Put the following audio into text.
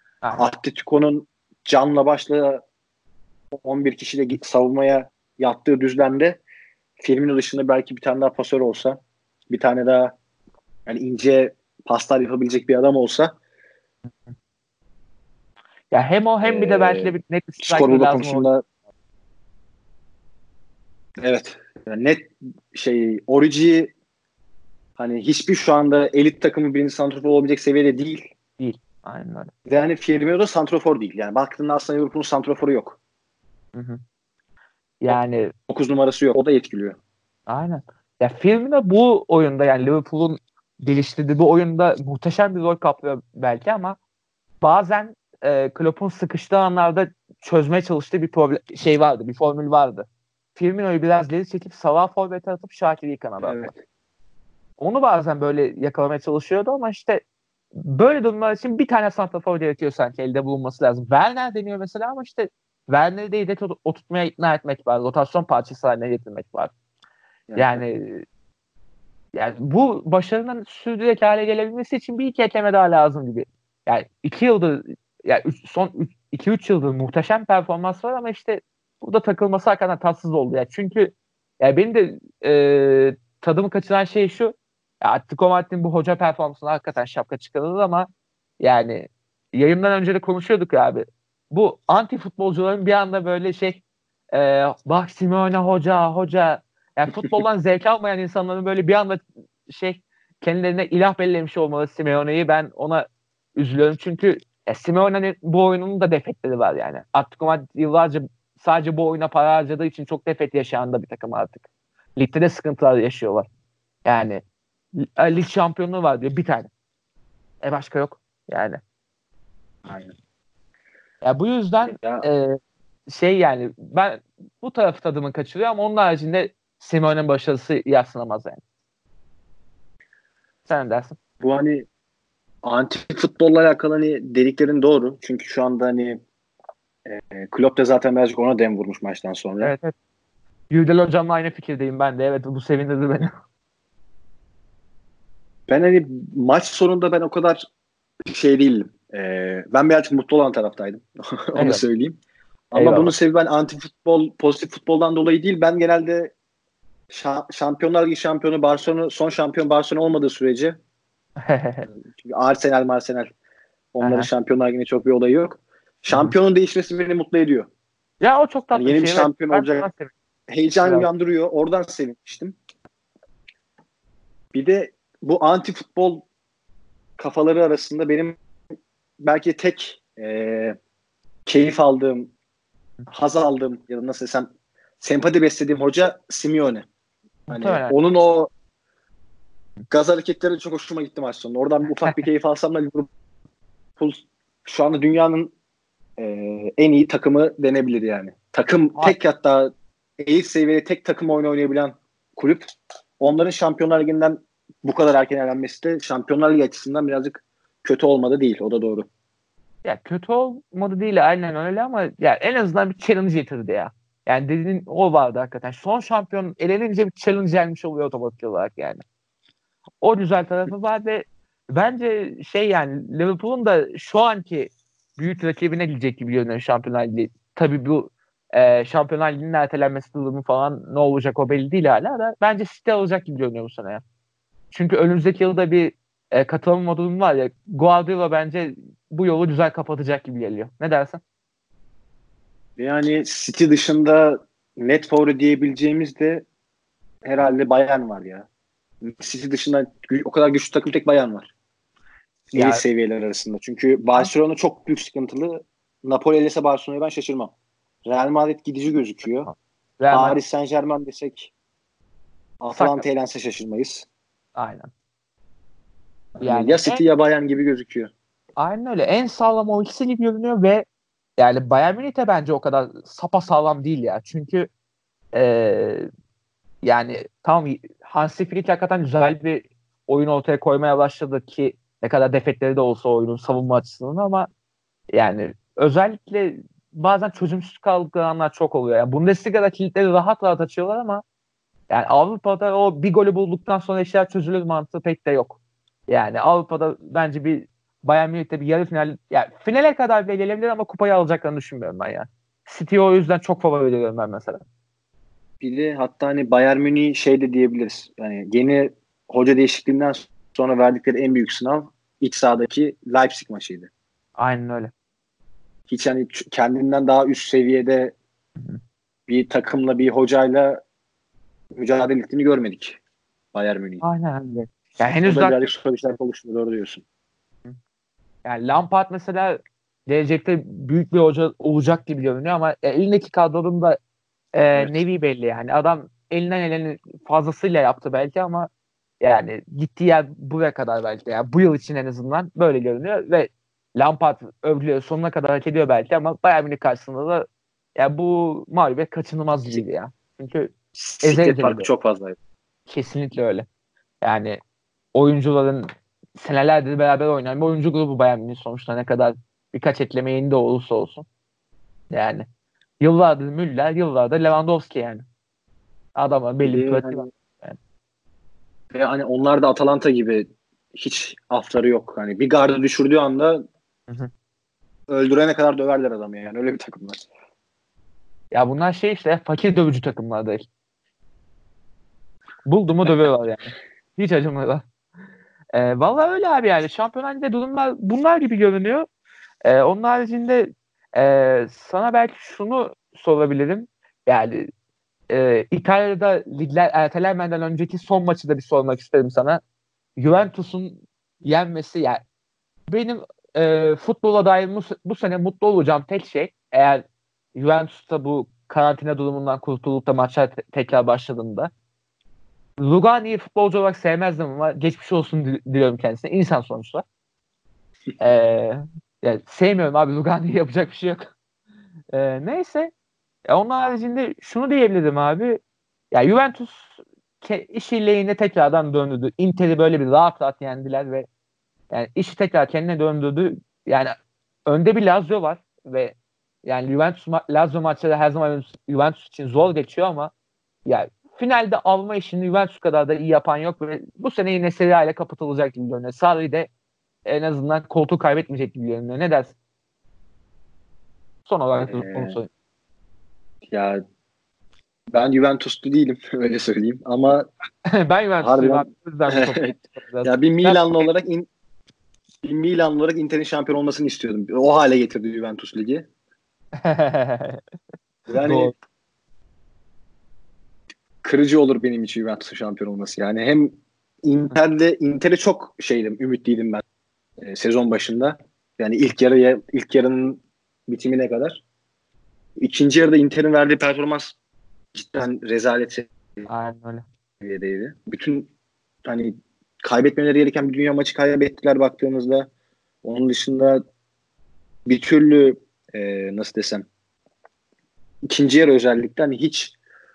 Aynen. Atletico'nun canla başla 11 kişiyle savunmaya yattığı düzlemde Firmino dışında belki bir tane daha pasör olsa bir tane daha yani ince paslar yapabilecek bir adam olsa ya hem o hem bir de belki de bir net bir striker lazım konusunda Evet. Yani net şey Origi hani hiçbir şu anda elit takımı birinci santrofor olabilecek seviyede değil. Değil. Aynen öyle. Hani Firmino da santrofor değil. Yani baktığında aslında Liverpool'un santroforu yok. Hı hı. Yani 9 numarası yok. O da etkiliyor. Aynen. Ya Firmino bu oyunda yani Liverpool'un geliştirdiği bu oyunda muhteşem bir rol kaplıyor belki ama bazen e, Klopp'un sıkıştığı anlarda çözmeye çalıştığı bir problem şey vardı, bir formül vardı. Firmino'yu biraz geri çekip Salah forvete atıp Şakir'i kanada evet. Onu bazen böyle yakalamaya çalışıyordu ama işte böyle durumlar için bir tane santrafor gerekiyor sanki elde bulunması lazım. Werner deniyor mesela ama işte Werner'i de yedek oturtmaya ikna etmek var. Rotasyon parçası haline getirmek var. Yani, yani yani bu başarının sürdürülecek hale gelebilmesi için bir iki ekleme daha lazım gibi. Yani iki yıldır yani üç, son 2-3 yıldır muhteşem performans var ama işte burada takılması hakikaten tatsız oldu. Yani çünkü yani benim de e, tadımı kaçıran şey şu. Ya Atletico Madrid'in bu hoca performansına hakikaten şapka çıkarılır ama yani yayından önce de konuşuyorduk abi. Bu anti futbolcuların bir anda böyle şey e, bak Simeone hoca hoca yani futboldan zevk almayan insanların böyle bir anda şey kendilerine ilah bellemiş olmalı Simeone'yi ben ona üzülüyorum çünkü e, Simeone'nin bu oyununun da defekleri var yani. Atletico Madrid yıllarca sadece bu oyuna para harcadığı için çok defet yaşayan da bir takım artık. Ligde de sıkıntılar yaşıyorlar. Yani lig şampiyonluğu var diyor bir tane. E başka yok yani. Aynen. Ya bu yüzden ya. E, şey yani ben bu tarafı tadımı kaçırıyor ama onun haricinde Simeone'nin başarısı yatsınamaz yani. Sen ne dersin? Bu hani anti futbolla alakalı hani dediklerin doğru. Çünkü şu anda hani e, Klopp da zaten birazcık ona dem vurmuş maçtan sonra. Evet evet. Yüldel hocamla aynı fikirdeyim ben de. Evet bu sevindirdi beni. Ben hani maç sonunda ben o kadar şey değildim. Ee, ben birazcık mutlu olan taraftaydım. Onu evet. söyleyeyim. Ama Eyvallah. bunun sebebi ben anti futbol, pozitif futboldan dolayı değil. Ben genelde Şampiyonlar Ligi şampiyonu Barcelona son şampiyon Barcelona olmadığı sürece çünkü Arsenal Arsenal onların Şampiyonlar Ligi'ne çok bir olayı yok. Şampiyonun değişmesi beni mutlu ediyor. Ya o çok tatlı yani yeni bir şey. şampiyon evet. olacak. Heyecan evet. uyandırıyor. Oradan sevinmiştim. Bir de bu anti futbol kafaları arasında benim belki tek e, keyif aldığım, haz aldığım ya da nasıl desem sempati beslediğim hoca Simeone. Hani onun o gaz hareketleri çok hoşuma gitti maç sonunda. Oradan bir ufak bir keyif alsam da Liverpool şu anda dünyanın e, en iyi takımı denebilir yani. Takım Ay. tek hatta elit seviyede tek takım oyunu oynayabilen kulüp. Onların Şampiyonlar Ligi'nden bu kadar erken elenmesi de Şampiyonlar Ligi açısından birazcık kötü olmadı değil. O da doğru. Ya kötü olmadı değil aynen öyle ama ya en azından bir challenge getirdi ya. Yani dediğin o vardı hakikaten. Son şampiyon elenince bir challenge gelmiş oluyor otomatik olarak yani. O güzel tarafı var ve bence şey yani Liverpool'un da şu anki büyük rakibine gidecek gibi görünüyor Şampiyonlar Ligi. Tabii bu e, Şampiyonlar Ligi'nin ertelenmesi durumu falan ne olacak o belli değil hala da bence City olacak gibi görünüyor bu sene ya. Çünkü önümüzdeki yılda bir e, katılma durumu var ya Guardiola bence bu yolu güzel kapatacak gibi geliyor. Ne dersin? Yani City dışında net favori diyebileceğimiz de herhalde Bayern var ya. City dışında o kadar güçlü takım tek Bayern var. Yani, seviyeler arasında. Çünkü Barcelona çok büyük sıkıntılı. Napoli elese Barcelona'yı ben şaşırmam. Real Madrid gidici gözüküyor. Real Paris Saint Germain desek Atalanta elense şaşırmayız. Aynen. Yani ya City en, ya Bayern gibi gözüküyor. Aynen öyle. En sağlam o ikisi gibi görünüyor ve yani Bayern Münih de bence o kadar sapa sağlam değil ya. Çünkü ee, yani tamam Hansi Flick hakikaten güzel bir oyun ortaya koymaya başladı ki ne kadar defetleri de olsa oyunun savunma açısından ama yani özellikle bazen çözümsüz kaldıkları anlar çok oluyor. Yani Bundesliga'da kilitleri rahat rahat açıyorlar ama yani Avrupa'da o bir golü bulduktan sonra işler çözülür mantığı pek de yok. Yani Avrupa'da bence bir Bayern Münih'te bir yarı final yani finale kadar bile gelebilir ama kupayı alacaklarını düşünmüyorum ben yani. City o yüzden çok favori veriyorum ben mesela. Bir de hatta hani Bayern Münih şey de diyebiliriz. Yani yeni hoca değişikliğinden sonra verdikleri en büyük sınav iç sahadaki Leipzig maçıydı. Aynen öyle. Hiç hani kendinden daha üst seviyede bir takımla bir hocayla mücadele ettiğini görmedik Bayern Münih. Aynen öyle. Yani henüz daha... birazcık soru işler oluştu doğru diyorsun. Yani Lampard mesela gelecekte büyük bir hoca olacak gibi görünüyor ama elindeki kadronun da e, evet. nevi belli yani. Adam elinden elini fazlasıyla yaptı belki ama yani gittiği yer buraya kadar belki. Yani bu yıl için en azından böyle görünüyor ve Lampard övülüyor sonuna kadar hak ediyor belki ama Bayern Münih karşısında da ya bu mağlubiyet kaçınılmaz gibi ya. Çünkü Siklet farkı çok fazlaydı. Kesinlikle öyle. Yani oyuncuların senelerdir beraber oynayan bir oyuncu grubu Bayern Münih sonuçta ne kadar birkaç ekleme de olursa olsun. Yani yıllardır Müller, yıllardır Lewandowski yani. Adama belli bir pratiği var. Yani. Ve hani onlar da Atalanta gibi hiç afları yok. Hani bir gardı düşürdüğü anda öldürene kadar döverler adamı yani. Öyle bir takımlar. Ya bunlar şey işte fakir dövücü takımlar değil. Buldu mu dövüyorlar yani. Hiç acımıyorlar. E, Valla öyle abi yani. Şampiyonlar durumlar bunlar gibi görünüyor. E, onun haricinde e, sana belki şunu sorabilirim. Yani e, İtalya'da ligler ertelenmeden önceki son maçı da bir sormak isterim sana. Juventus'un yenmesi yani benim e, futbola dair bu, bu sene mutlu olacağım tek şey eğer Juventus'ta bu karantina durumundan kurtulup da maçlar te- tekrar başladığında Lugani'yi futbolcu olarak sevmezdim ama geçmiş olsun diliyorum kendisine. İnsan sonuçta. ee, yani sevmiyorum abi Lugani'yi yapacak bir şey yok. Ee, neyse. Ya onun haricinde şunu diyebilirim abi. Ya Juventus işi lehine tekrardan döndürdü. Inter'i böyle bir rahat rahat yendiler ve yani işi tekrar kendine döndürdü. Yani önde bir Lazio var ve yani Juventus Lazio maçları her zaman Juventus için zor geçiyor ama yani finalde alma işini Juventus kadar da iyi yapan yok ve bu sene yine Serie A ile kapatılacak gibi görünüyor. Sarri de en azından koltuğu kaybetmeyecek gibi görünüyor. Ne dersin? Son olarak ee, onu sorayım. Ya ben Juventuslu değilim öyle söyleyeyim ama ben Juventusluyum ya bir Milanlı olarak in, bir Milanlı olarak Inter'in şampiyon olmasını istiyordum. O hale getirdi Juventus ligi. yani kırıcı olur benim için Juventus'un şampiyon olması. Yani hem Inter'de Inter'e çok şeydim, ümitliydim ben e, sezon başında. Yani ilk yarıya ilk yarının bitimine kadar. İkinci yarıda Inter'in verdiği performans cidden rezalet Aynen öyle. seviyedeydi. Bütün hani kaybetmeleri gereken bir dünya maçı kaybettiler baktığımızda. Onun dışında bir türlü e, nasıl desem ikinci yarı özellikle hani hiç